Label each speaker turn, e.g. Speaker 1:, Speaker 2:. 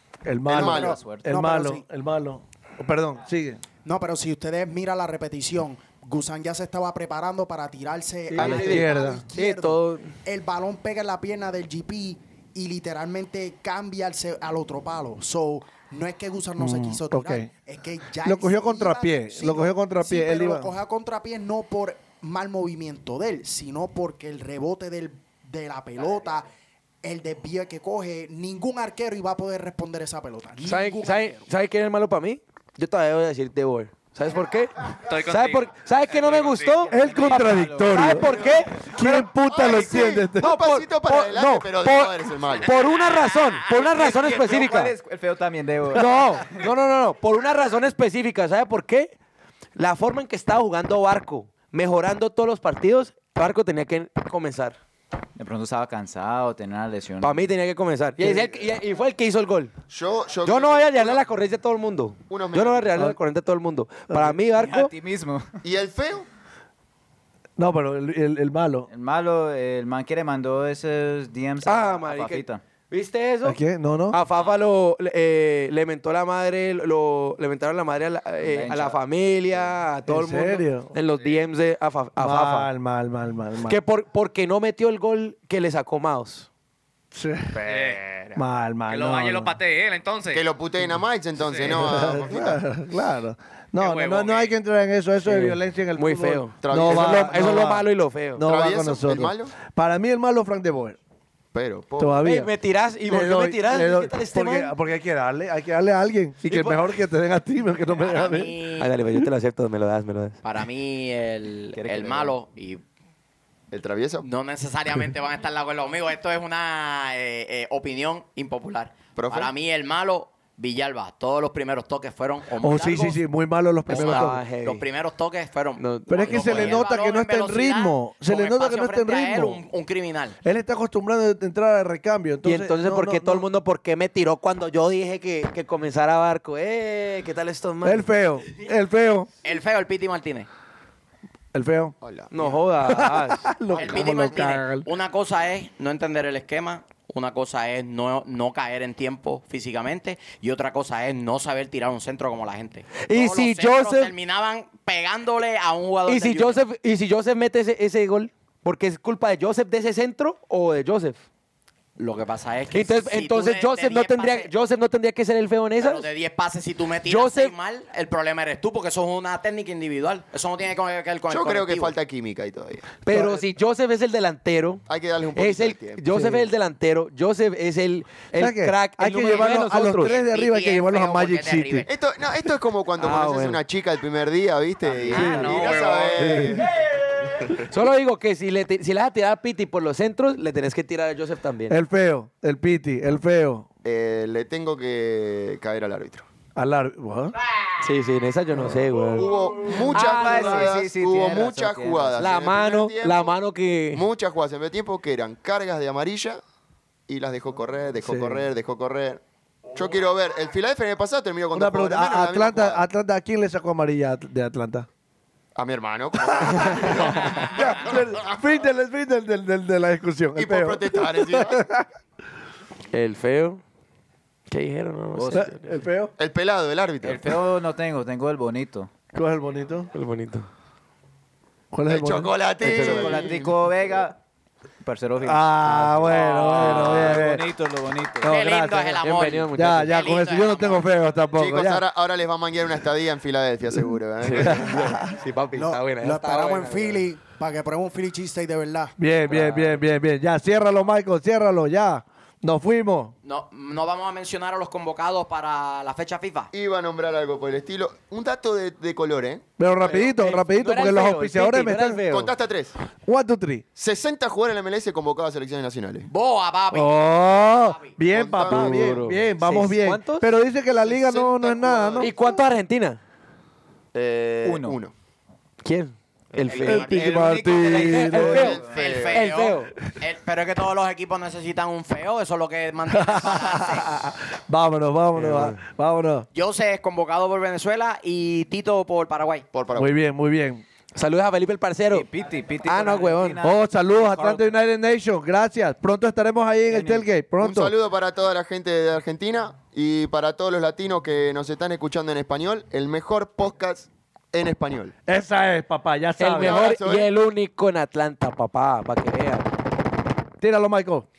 Speaker 1: El malo.
Speaker 2: El malo.
Speaker 3: No, pero
Speaker 1: El malo, el malo.
Speaker 3: sí.
Speaker 1: Oh, Perdón, sigue.
Speaker 3: No, pero si ustedes miran la repetición, Gusan ya se estaba preparando para tirarse
Speaker 1: A la
Speaker 3: lado
Speaker 1: izquierda.
Speaker 3: izquierdo.
Speaker 4: Sí, todo-
Speaker 3: El balón pega en la pierna del GP y literalmente cambia al, se- al otro palo. So, no es que Gusan no se quiso tirar,
Speaker 1: Mm, ok.
Speaker 3: es que ya
Speaker 1: Lo
Speaker 3: él
Speaker 1: cogió
Speaker 3: se
Speaker 1: contrapié,
Speaker 3: iba-
Speaker 1: lo cogió contrapié,
Speaker 3: sí,
Speaker 1: él
Speaker 3: pero
Speaker 1: iba-
Speaker 3: lo cogió contrapié no por mal movimiento de él, sino porque el rebote del- de la pelota el desvío que coge, ningún arquero iba a poder responder esa pelota.
Speaker 4: ¿Saben
Speaker 3: Ningún
Speaker 4: saben-
Speaker 3: arquero.
Speaker 4: saben quién es el malo para mí? Yo todavía voy a decir The Boy. ¿Sabes por qué?
Speaker 5: Estoy
Speaker 4: ¿Sabes
Speaker 5: contigo.
Speaker 4: por ¿Sabes qué no me
Speaker 5: Estoy
Speaker 4: gustó?
Speaker 5: contigo.
Speaker 1: El contradictorio.
Speaker 4: ¿Sabes por qué?
Speaker 1: ¿Quién puta lo entiende? este?
Speaker 2: Un pasito para adelante,
Speaker 4: no,
Speaker 2: pero de
Speaker 4: por-
Speaker 2: no eres el malo.
Speaker 4: Por una razón, por una razón
Speaker 6: ¿Y el feo
Speaker 4: específica.
Speaker 6: cuál es? El feo también debo.
Speaker 4: No, no, no, no, no. Por una razón específica. ¿Sabe por qué? La forma en que estaba jugando Barco, mejorando todos los partidos, Barco tenía que comenzar.
Speaker 6: De pronto estaba cansado, tenía una lesión.
Speaker 4: Para mí tenía que comenzar. Y, es el que- y- y fue el que hizo el gol.
Speaker 2: Yo, yo,
Speaker 4: Yo
Speaker 2: creo
Speaker 4: no
Speaker 2: que-
Speaker 4: voy a regalar la corriente a todo el mundo. Yo
Speaker 2: Unos
Speaker 4: no voy a regalar la corriente a todo el mundo. Para mí,
Speaker 6: a
Speaker 4: Barco,
Speaker 6: ti mismo.
Speaker 2: ¿Y el feo?
Speaker 1: No, pero el, el- el malo.
Speaker 6: El malo, el man que le mandó esos DMs a-
Speaker 4: Ah,
Speaker 6: a
Speaker 4: marica.
Speaker 6: Fafita.
Speaker 4: ¿Viste eso? Ah,
Speaker 1: ¿A quién? No, no.
Speaker 4: A Fafa lo, le- eh, le mentó la madre, lo, le mentaron la madre a la, eh, a la familia, a todo
Speaker 1: ¿En
Speaker 4: el mundo.
Speaker 1: serio?
Speaker 4: En los DMs de a, Fa- a Fafa.
Speaker 1: mal, mal, mal, mal, mal.
Speaker 4: Que por, porque no metió el gol que le sacó Maus.
Speaker 1: Sí.
Speaker 5: Eh,
Speaker 1: Mal, mal.
Speaker 5: que lo
Speaker 1: Ah, no,
Speaker 5: vaya y
Speaker 1: no.
Speaker 5: lo patee él, entonces.
Speaker 2: Que lo puteen a Mike, entonces,
Speaker 5: Sí.
Speaker 2: no. a Fafita.
Speaker 1: Claro, claro. No, no, no,
Speaker 5: huevón,
Speaker 1: no hay que entrar en eso. Eso es
Speaker 4: Sí.
Speaker 1: violencia en el
Speaker 4: Muy
Speaker 1: fútbol.
Speaker 4: feo.
Speaker 2: Tra-
Speaker 1: No
Speaker 2: Eso
Speaker 4: eso
Speaker 1: va,
Speaker 4: es lo, eso
Speaker 1: no
Speaker 4: es lo
Speaker 1: va.
Speaker 4: malo y lo feo.
Speaker 1: No va
Speaker 2: ¿Travieso?
Speaker 1: con
Speaker 2: ¿El
Speaker 1: nosotros.
Speaker 2: malo?
Speaker 1: Para mí el malo Frank de Boer.
Speaker 2: Pero, po-
Speaker 4: Oh.
Speaker 1: Todavía.
Speaker 4: Ey, me tirás y
Speaker 1: Le
Speaker 4: por qué me
Speaker 1: doy-
Speaker 4: tirás.
Speaker 1: le doy-
Speaker 4: ¿Qué tal este
Speaker 1: porque,
Speaker 4: man?
Speaker 1: Ah, porque hay que darle, hay que darle a alguien. Y, pues, que el
Speaker 4: por-
Speaker 1: mejor que te den a ti, pero que no me den a mí.
Speaker 4: Ay, dale, pues yo te lo acepto, me lo das, me lo das.
Speaker 7: Para mí, el,
Speaker 6: ¿Quiere que
Speaker 7: el
Speaker 6: le
Speaker 7: malo, y
Speaker 2: ¿el travieso?
Speaker 7: no necesariamente van a estar de acuerdo conmigo, esto es una eh, eh, opinión impopular.
Speaker 2: ¿Profe?
Speaker 7: Para mí, el malo, Villalba. Todos los primeros toques fueron o muy
Speaker 1: Oh, sí, sí,
Speaker 7: largos
Speaker 1: sí, muy malos los
Speaker 7: o
Speaker 1: primeros
Speaker 7: muy-
Speaker 4: Estaba
Speaker 1: toques.
Speaker 4: heavy.
Speaker 7: Los primeros toques fueron...
Speaker 4: No,
Speaker 1: Pero es que
Speaker 7: cuando
Speaker 1: se le
Speaker 7: cogía el
Speaker 1: nota que
Speaker 7: balón
Speaker 1: no
Speaker 7: en
Speaker 1: está en
Speaker 7: velocidad,
Speaker 1: ritmo. Se
Speaker 7: con
Speaker 1: le nota que no está
Speaker 7: espacio
Speaker 1: en
Speaker 7: frente a él,
Speaker 1: ritmo.
Speaker 7: un- un criminal.
Speaker 1: Él está acostumbrado a entrar al recambio. Entonces,
Speaker 4: y entonces,
Speaker 1: no,
Speaker 4: ¿por
Speaker 1: no,
Speaker 4: qué todo
Speaker 1: no.
Speaker 4: el mundo, por qué me tiró cuando yo dije que, que comenzara barco? ¡Eh! ¿Qué tal estos man?
Speaker 1: El feo, el feo,
Speaker 7: El feo, el Piti Martínez.
Speaker 1: el feo.
Speaker 2: Hola.
Speaker 4: No jodas.
Speaker 1: Lo-
Speaker 7: El
Speaker 1: cómo
Speaker 7: Piti
Speaker 1: lo
Speaker 7: Martínez.
Speaker 1: caga el-
Speaker 7: Una cosa es no entender el esquema, una cosa es no, no caer en tiempo físicamente y otra cosa es no saber tirar un centro como la gente.
Speaker 4: Y
Speaker 7: Todos
Speaker 4: si
Speaker 7: los centros
Speaker 4: Joseph-
Speaker 7: terminaban pegándole a un jugador
Speaker 4: ¿Y
Speaker 7: del
Speaker 4: si,
Speaker 7: Junior.
Speaker 4: Joseph, ¿Y si Joseph mete ese, ese gol? Porque es culpa de Joseph de ese centro o de Joseph.
Speaker 7: Lo que pasa es que
Speaker 4: Entonces,
Speaker 7: si tú
Speaker 4: entonces
Speaker 7: de- de
Speaker 4: Joseph, no
Speaker 7: 10
Speaker 4: tendría,
Speaker 7: pases-
Speaker 4: Joseph no tendría que ser el feo en
Speaker 7: pero
Speaker 4: esas.
Speaker 7: de 10 pases, si tú me tiras
Speaker 4: Joseph-
Speaker 7: seis mal, el problema eres tú, porque eso es una técnica individual. Eso no tiene que ver con el
Speaker 2: Yo creo que
Speaker 7: colectivo.
Speaker 2: falta química ahí todavía.
Speaker 4: Pero si Joseph es el delantero,
Speaker 2: Hay que darle un poquito
Speaker 4: es el,
Speaker 2: de tiempo.
Speaker 4: Joseph es el delantero, Joseph es el, el
Speaker 1: ¿Sabes qué?
Speaker 4: crack, el
Speaker 1: Hay que
Speaker 4: número uno de
Speaker 1: llevarlos a los
Speaker 4: nosotros.
Speaker 1: tres de arriba, hay
Speaker 7: Y
Speaker 1: que
Speaker 7: es
Speaker 1: llevarlos a
Speaker 7: feo porque
Speaker 1: Magic
Speaker 7: es de
Speaker 1: City.
Speaker 7: River.
Speaker 2: Esto, no, esto es como cuando
Speaker 4: Ah,
Speaker 2: conoces
Speaker 4: bueno.
Speaker 2: a una chica el primer día, ¿viste? Y-
Speaker 5: Ah, no,
Speaker 2: y
Speaker 5: huevón.
Speaker 2: sabes.
Speaker 4: Solo digo que si le, ti- si le vas a tirar a Pitti por los centros, le tenés que tirar a Joseph también.
Speaker 1: El feo, el piti, el feo.
Speaker 2: Eh, le tengo que caer al árbitro.
Speaker 1: Al árbitro.
Speaker 4: Sí, sí, en esa yo no sé, güey.
Speaker 2: Hubo muchas
Speaker 6: Ah, sí,
Speaker 2: jugadas.
Speaker 6: sí, sí,
Speaker 2: hubo
Speaker 6: tiene razón,
Speaker 2: muchas
Speaker 6: tiene
Speaker 2: jugadas. en
Speaker 4: La
Speaker 2: el
Speaker 4: mano,
Speaker 2: primer
Speaker 4: la
Speaker 2: tiempo,
Speaker 4: mano que...
Speaker 2: Muchas jugadas en el primer tiempo que eran cargas de amarilla y las dejó correr, dejó
Speaker 1: Sí.
Speaker 2: correr, dejó correr. Yo quiero ver. El Philadelphia en el pasado terminó con
Speaker 1: Una
Speaker 2: dos
Speaker 1: pregunta,
Speaker 2: jugadores
Speaker 1: ¿a
Speaker 2: menos en la misma
Speaker 1: Atlanta,
Speaker 2: jugada.
Speaker 1: Atlanta, ¿a quién le sacó amarilla at- de Atlanta?
Speaker 2: a mi hermano.
Speaker 1: Ya, pero, fin del, fin del- del- del- de la discusión.
Speaker 2: y
Speaker 1: el
Speaker 2: por
Speaker 1: feo.
Speaker 2: protestar. encima.
Speaker 4: El feo. ¿Qué dijeron? No, no sé.
Speaker 1: El feo,
Speaker 2: El pelado, el árbitro.
Speaker 6: El feo no tengo, tengo el bonito.
Speaker 1: ¿cuál es el bonito?
Speaker 4: El bonito.
Speaker 1: ¿Cuál es el,
Speaker 2: El
Speaker 1: bonito?
Speaker 2: chocolate.
Speaker 6: El chocolatico Vega, parcero fiel.
Speaker 1: Ah, bueno, bueno,
Speaker 6: Ah,
Speaker 1: bien,
Speaker 6: lo
Speaker 1: bien.
Speaker 6: bonito, lo bonito.
Speaker 1: No,
Speaker 7: Qué lindo
Speaker 1: gracias.
Speaker 7: es el amor.
Speaker 4: Bienvenido, muchachos.
Speaker 1: Ya, ya,
Speaker 7: Qué
Speaker 1: con
Speaker 7: lindo
Speaker 1: eso.
Speaker 7: es
Speaker 1: Yo
Speaker 7: el
Speaker 1: no
Speaker 7: amor.
Speaker 1: tengo feos tampoco.
Speaker 2: Chicos,
Speaker 1: ya.
Speaker 2: ahora, ahora les va a manguear una estadía en Filadelfia, seguro. ¿eh?
Speaker 4: Sí, papi,
Speaker 3: Lo,
Speaker 4: está buena.
Speaker 3: lo esperamos en Philly para que pruebe un Philly cheesesteak de verdad.
Speaker 1: Bien,
Speaker 7: Ah.
Speaker 1: bien, bien, bien, bien. Ya, ciérralo, Michael, ciérralo, ya. Nos fuimos.
Speaker 7: No, no vamos a mencionar a los convocados para la fecha FIFA.
Speaker 2: Iba a nombrar algo por el estilo. Un dato de, de color, ¿eh?
Speaker 1: Pero rapidito, rapidito, porque los auspiciadores me están...
Speaker 2: Contaste a tres.
Speaker 1: One, two, three.
Speaker 2: 60 jugadores de la MLS convocados a selecciones nacionales.
Speaker 7: Boa, papi.
Speaker 1: Oh, bien,
Speaker 2: Contado.
Speaker 1: papá, bien,
Speaker 4: Duro.
Speaker 1: bien, vamos
Speaker 4: ¿Seis
Speaker 1: bien.
Speaker 4: cuántos?
Speaker 1: Pero dice que la liga no, no es nada, ¿no?
Speaker 4: ¿Y cuánto a Argentina?
Speaker 2: Eh,
Speaker 6: Uno.
Speaker 2: Uno.
Speaker 4: ¿Quién? El
Speaker 1: El
Speaker 4: feo.
Speaker 1: Piti
Speaker 6: El único que la hice-
Speaker 1: Martínez.
Speaker 4: El feo.
Speaker 7: El
Speaker 2: feo.
Speaker 7: feo.
Speaker 4: El feo.
Speaker 7: El- pero es que todos los equipos necesitan un feo, eso es lo que mantiene. el balance.
Speaker 1: Vámonos, vámonos, va- vámonos.
Speaker 7: Jose es convocado por Venezuela y Tito por Paraguay.
Speaker 2: Por Paraguay.
Speaker 1: Muy bien, muy bien.
Speaker 4: Saludos a Felipe el parcero.
Speaker 6: Y Piti, Piti.
Speaker 4: Ah,
Speaker 6: con
Speaker 4: no, huevón.
Speaker 6: Argentina.
Speaker 1: Oh, saludos, Atlanta
Speaker 6: Carlton.
Speaker 1: United Nation. Gracias. Pronto estaremos ahí en el Telgate.
Speaker 2: Un
Speaker 1: Pronto.
Speaker 2: saludo para toda la gente de Argentina y para todos los latinos que nos están escuchando en español. El mejor podcast en español.
Speaker 1: Esa es, Pues, papá, ya
Speaker 4: El
Speaker 1: sabes.
Speaker 4: mejor
Speaker 2: abrazo,
Speaker 4: y
Speaker 2: eh.
Speaker 4: el único en Atlanta, papá, para que vean.
Speaker 1: Tíralo, Michael.